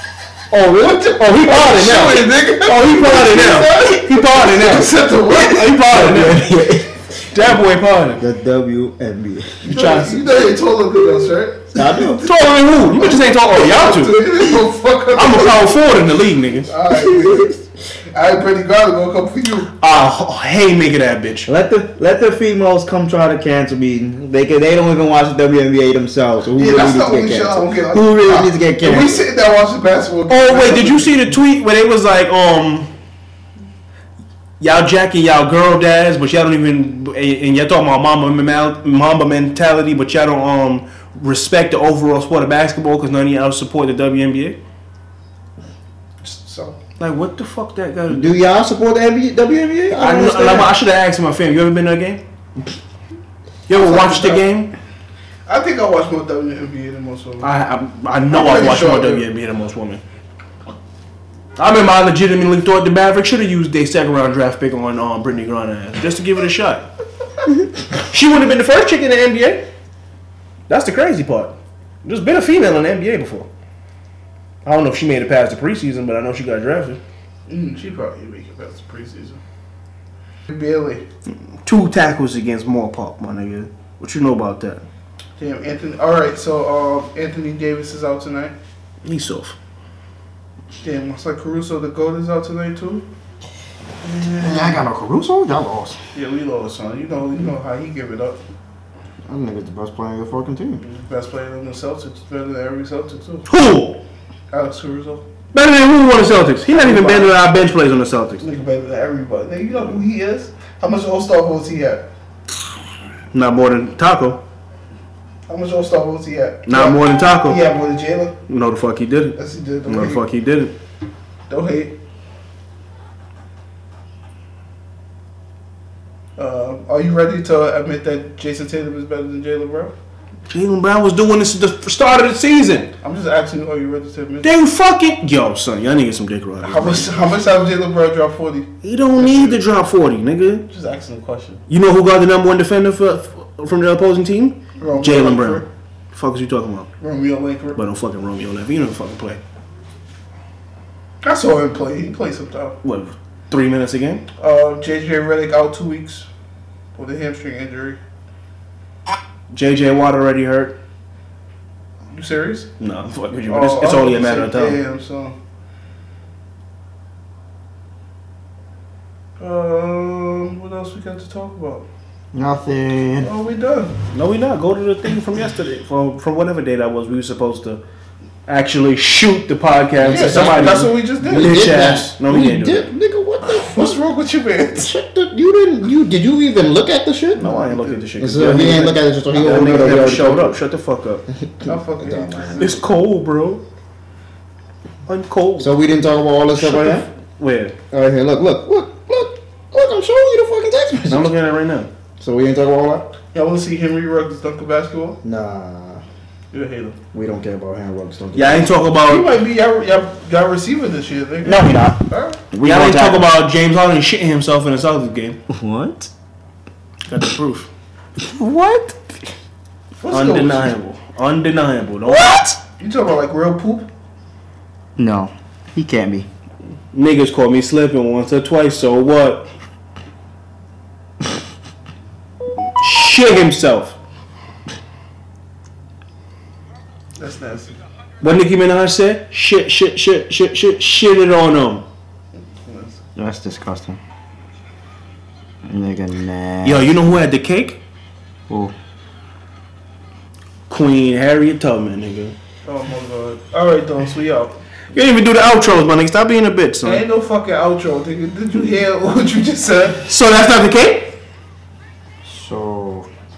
Oh, really? Oh, he partying now. Shit, nigga. Oh, he partying now. He partying now. You said the what? He partying now. That boy partying. The WNBA. You trying to You know you ain't told them else, right? I do. Taller than who? You bitches ain't taller. Oh, y'all two. Go fuck up. I'm a power forward in the league, niggas. All right, nigga. All right, Brady Garland gonna come for you. Ah, haymaker that bitch. Let the let the females come try to cancel me. They can, they don't even watch the WNBA themselves. So who Yeah, that's the really only needs to shit get I don't canceled? get. Like, Who really needs to get If we canceled? sitting there watching basketball. Oh wait, did you see the tweet where they was like, um, y'all jacking y'all girl dads, but y'all don't even, and and y'all talking about mama memal- mama mentality, but y'all don't um respect the overall sport of basketball because none of y'all support the WNBA. So Like, what the fuck that got to do? Do y'all support the NBA, WNBA? I, don't kn- understand. like, I should have asked my fam. You ever been to a game? You ever watched the game? I think I watch more WNBA than most of them. I I, I know I'm I pretty watched sure more I do. WNBA than most women. I remember I legitimately thought the Mavericks should have used their second round draft pick on um, Brittany Griner just to give it a shot. she wouldn't have been the first chick in the NBA. That's the crazy part. There's been a female in the NBA before. I don't know if she made it past the preseason, but I know she got drafted. Mm, she probably make it past the preseason. Bailey, Two tackles against Moore Pop, my nigga. What you know about that? damn Anthony. All right, so um, Anthony Davis is out tonight. He's off. Damn, looks like Caruso the goat is out tonight too. Yeah, I got no Caruso. Y'all lost. Yeah, we lost son. You know, you know how he give it up. That nigga's the best player in your fucking team. Best player on the Celtics, better than every Celtic too. Who? Alex Caruso, Better than who on the Celtics? He not even better than our bench players on the Celtics. nigga, better than everybody. Nigga, you know who he is? How much All Star votes he at? Not more than Taco. How much All Star votes he at? Not more than Taco. Yeah, more than Jalen. No, the fuck he didn't. Yes, he did. Don't No, the hate. fuck he didn't. Don't hate. Um, are you ready to admit that Jason Tatum is better than Jalen Brown? Jalen Brown was doing this at the start of the season. I'm just asking. you, Are you ready to admit? They were fucking yo, son. Y'all need some dick How riders. much? How much have Jalen Brown dropped forty? He don't need to drop forty, nigga. Just asking a question. You know who got the number one defender for, from the opposing team? Romeo Jalen Langford. Brown. Fuck is you talking about? Romeo Langford. But don't fucking Romeo Levy. You don't fucking play. I saw him play. He played sometime. What? Three minutes a game? Uh, JJ Redick out two weeks with a hamstring injury. JJ Watt already hurt. You serious? No, fuck with you. But it's, it's only a matter of time. Oh, Damn, son. Um, what else we got to talk about? Nothing. Oh, we done. No, we not. Go to the thing from yesterday, from from whatever day that was. We were supposed to actually shoot the podcast. Yeah, that's, Somebody- that's what we just did. Bitch did ass. No, we didn't do did, nigga. What the What's fuck? wrong with you, man? Shit, the- You didn't. You did you even look at the shit? No, I ain't looking at the shit. So he ain't look at it. So he That don't know nigga that never we showed already- up. Shut the fuck up. I fucking hate this. It's cold, bro. I'm cold. So we didn't talk about all this stuff right now. Where? All right, here. Look, look, look, look, look. I'm showing you the fucking text message. I'm looking at it right now. So we ain't talking about all that. Y'all want to see Henry Ruggs dunk a basketball? Nah, You hate him. we don't care about hand rugs. Don't Yeah, I ain't talk He about. might be y'all, y'all, y'all receiver this year, nigga. we not. Huh? We Y'all ain't talk about James Harden shitting himself in a Celtics game. what? Got the proof. What? What's going on? Undeniable. Undeniable. Don't what? You talking about like real poop? No, he can't be. Niggas caught me slipping once or twice. So what? Shit himself. That's nasty. What Nicki Minaj said? Shit, shit, shit, shit, shit, shit it on him. That's disgusting. Nigga, nah. Yo, you know who had the cake? Who? Queen Harriet Tubman, nigga. Oh my god. All right, though, so we out. You didn't even do the outros, my nigga. Stop being a bitch, son. Ain't no fucking outro, nigga. Did you hear what you just said? So that's not the cake? So,